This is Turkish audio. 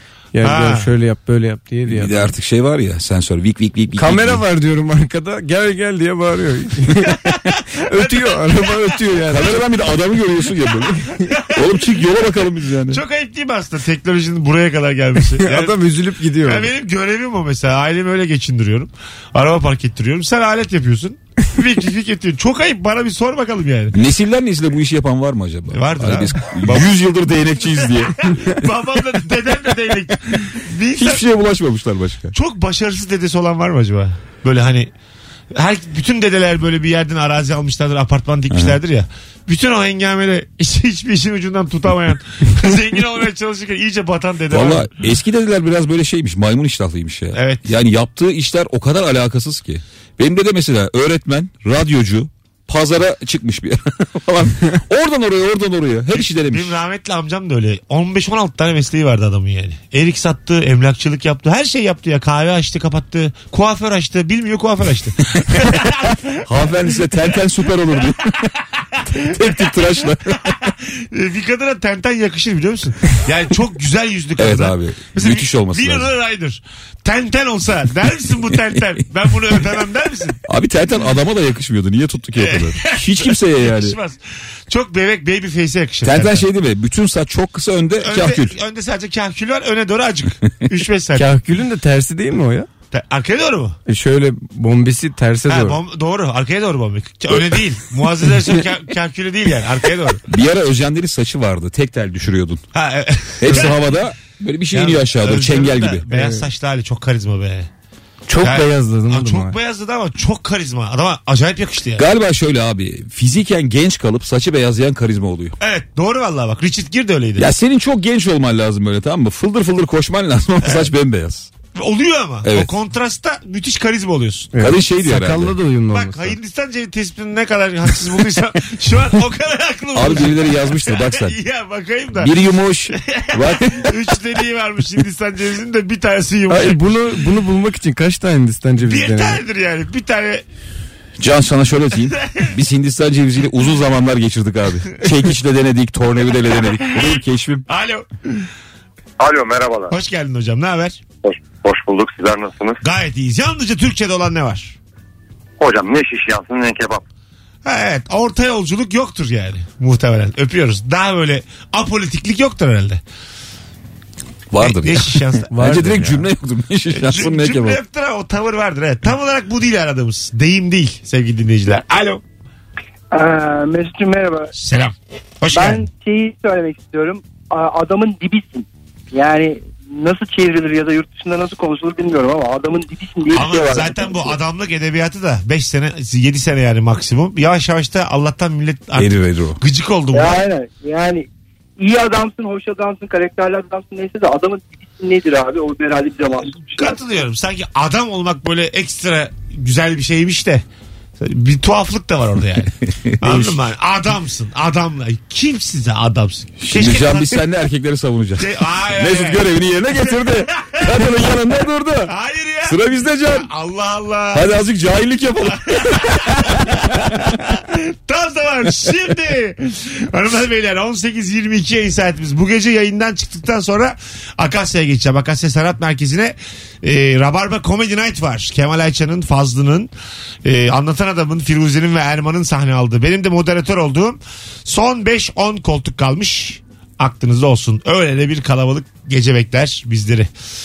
Ya Ha. gel şöyle yap böyle yap diye diye. Bir de artık şey var ya sensör vik vik vik. vik Kamera vik. var diyorum arkada. Gel gel diye bağırıyor. ötüyor. Araba ötüyor yani. Kameradan bir de adamı görüyorsun ya böyle. Oğlum çık yola bakalım biz yani. Çok ayıp değil mi aslında teknolojinin buraya kadar gelmesi? Yani, Adam üzülüp gidiyor. ya benim görevim o mesela. Ailemi öyle geçindiriyorum. Araba park ettiriyorum. Sen alet yapıyorsun. Vik vik vik ettiriyorsun. Çok ayıp. Bana bir sor bakalım yani. Nesilden nesile bu işi yapan var mı acaba? Vardır Hani abi. biz 100 yıldır değnekçiyiz diye. Babam da dedem de değnek. Bir insan- Hiçbir şeye bulaşmamışlar başka. çok başarısız dedesi olan var mı acaba? Böyle hani her bütün dedeler böyle bir yerden arazi almışlardır, apartman dikmişlerdir ya. Bütün o hengameli hiç, hiçbir işin ucundan tutamayan, zengin olmaya çalışırken iyice batan dede. var. Valla eski dedeler biraz böyle şeymiş maymun iştahlıymış ya. Evet. Yani yaptığı işler o kadar alakasız ki. Benim dede mesela öğretmen, radyocu, pazara çıkmış bir falan. Oradan oraya oradan oraya her işi şey denemiş. Benim rahmetli amcam da öyle. 15-16 tane mesleği vardı adamın yani. Erik sattı, emlakçılık yaptı. Her şey yaptı ya. Kahve açtı, kapattı. Kuaför açtı. Bilmiyor kuaför açtı. Hanımefendi size tenten süper olur diyor. Tek tip tıraşla. Ee, bir kadına tenten yakışır biliyor musun? Yani çok güzel yüzlü kadına. Evet abi. Müthiş olması Winona Ryder. Tenten olsa der misin bu tenten? Ben bunu öpemem der misin? Abi tenten adama da yakışmıyordu. Niye tuttu ki o kadar? Hiç kimseye yani. Yakışmaz. Çok bebek baby face'e yakışır. Tenten şey değil mi? Bütün saç çok kısa önde Önde, kahkül. önde sadece kahkül var öne doğru acık. 3-5 santim. Kahkülün de tersi değil mi o ya? Te- Arkaya doğru mu? E şöyle bombesi terse Ha, doğru. bom- doğru. Arkaya doğru bomba. Öne değil. Muazzez Ersoy kah- kahkülü değil yani. Arkaya doğru. Bir ara Özcan'ların saçı vardı. Tek tel düşürüyordun. Ha, e- Hepsi havada. Böyle bir şey iniyor aşağı doğru. Özcan'ın Çengel da gibi. Beyaz saçlı hali çok karizma be. Çok Yani- beyazladın Aa, oğlum Çok ha. beyazladı ama çok karizma. Adama acayip yakıştı yani. Galiba şöyle abi fiziken genç kalıp saçı beyazlayan karizma oluyor. Evet doğru vallahi bak. Richard Gere de öyleydi. Ya senin çok genç olman lazım böyle tamam mı? Fıldır fıldır koşman lazım ama saç bembeyaz. Oluyor ama. Evet. O kontrastta müthiş karizma oluyorsun. Evet. Kadın şey diyor herhalde. Sakalla da uyumlu Bak olması. Hindistan cevizi tespitini ne kadar haksız bulduysam şu an o kadar haklı buldum. Abi birileri yazmıştır bak sen. ya bakayım da. Bir yumuş. Bak Üç deliği varmış Hindistan cevizinin de bir tanesi yumuşak. Hayır bunu bunu bulmak için kaç tane Hindistan cevizi Bir denedin? tanedir yani. Bir tane Can sana şöyle diyeyim. Biz Hindistan ceviziyle uzun zamanlar geçirdik abi. Çekiçle denedik, tornavidayla denedik. Bu benim keşfim. Alo. Alo merhabalar. Hoş geldin hocam. Ne haber? Hoş, hoş bulduk. Sizler nasılsınız? Gayet iyiyiz. Yalnızca Türkçe'de olan ne var? Hocam ne şiş yansın ne kebap. Ha, evet. Orta yolculuk yoktur yani. Muhtemelen. Öpüyoruz. Daha böyle apolitiklik yoktur herhalde. Vardır Ne ya. şiş yansın. Bence direkt cümle yoktur. Ne şiş yansın ne Cümle kebap. yoktur ama o tavır vardır. Evet. Tam olarak bu değil aradığımız. Deyim değil sevgili dinleyiciler. Alo. Ee, Mesut'cum merhaba. Selam. Hoş Ben geldin. şeyi söylemek istiyorum. A- Adamın dibisin. Yani nasıl çevrilir ya da yurt dışında nasıl konuşulur bilmiyorum ama adamın dibisin diye bir şey Ama var. zaten bu adamlık edebiyatı da 5 sene 7 sene yani maksimum. Yavaş yavaş da Allah'tan millet artık Erir erir o. gıcık oldu. bu. Ya Aynen. Yani iyi adamsın, hoş adamsın, karakterli adamsın neyse de adamın dibisin nedir abi? O herhalde bize mahsus bir şey. Katılıyorum. Sanki adam olmak böyle ekstra güzel bir şeymiş de. Bir tuhaflık da var orada yani. Anladın mı? Adamsın. Adamla. Kimsin sen adamsın? Şimdi Can biz seninle erkekleri savunacağız. Şey- Hayır, Mesut hayır. görevini yerine getirdi. Kadının yanında durdu. Hayır ya. Sıra bizde Can. Allah Allah. Hadi azıcık cahillik yapalım. Tam zaman şimdi. Hanımlar beyler 18.22 yayın saatimiz. Bu gece yayından çıktıktan sonra Akasya'ya geçeceğim. Akasya Sanat Merkezi'ne e, Rabarba Comedy Night var. Kemal Ayça'nın, Fazlı'nın, e, Anlatan Adam'ın, Firuze'nin ve Erman'ın sahne aldığı. Benim de moderatör olduğum son 5-10 koltuk kalmış. Aklınızda olsun. Öyle de bir kalabalık gece bekler bizleri.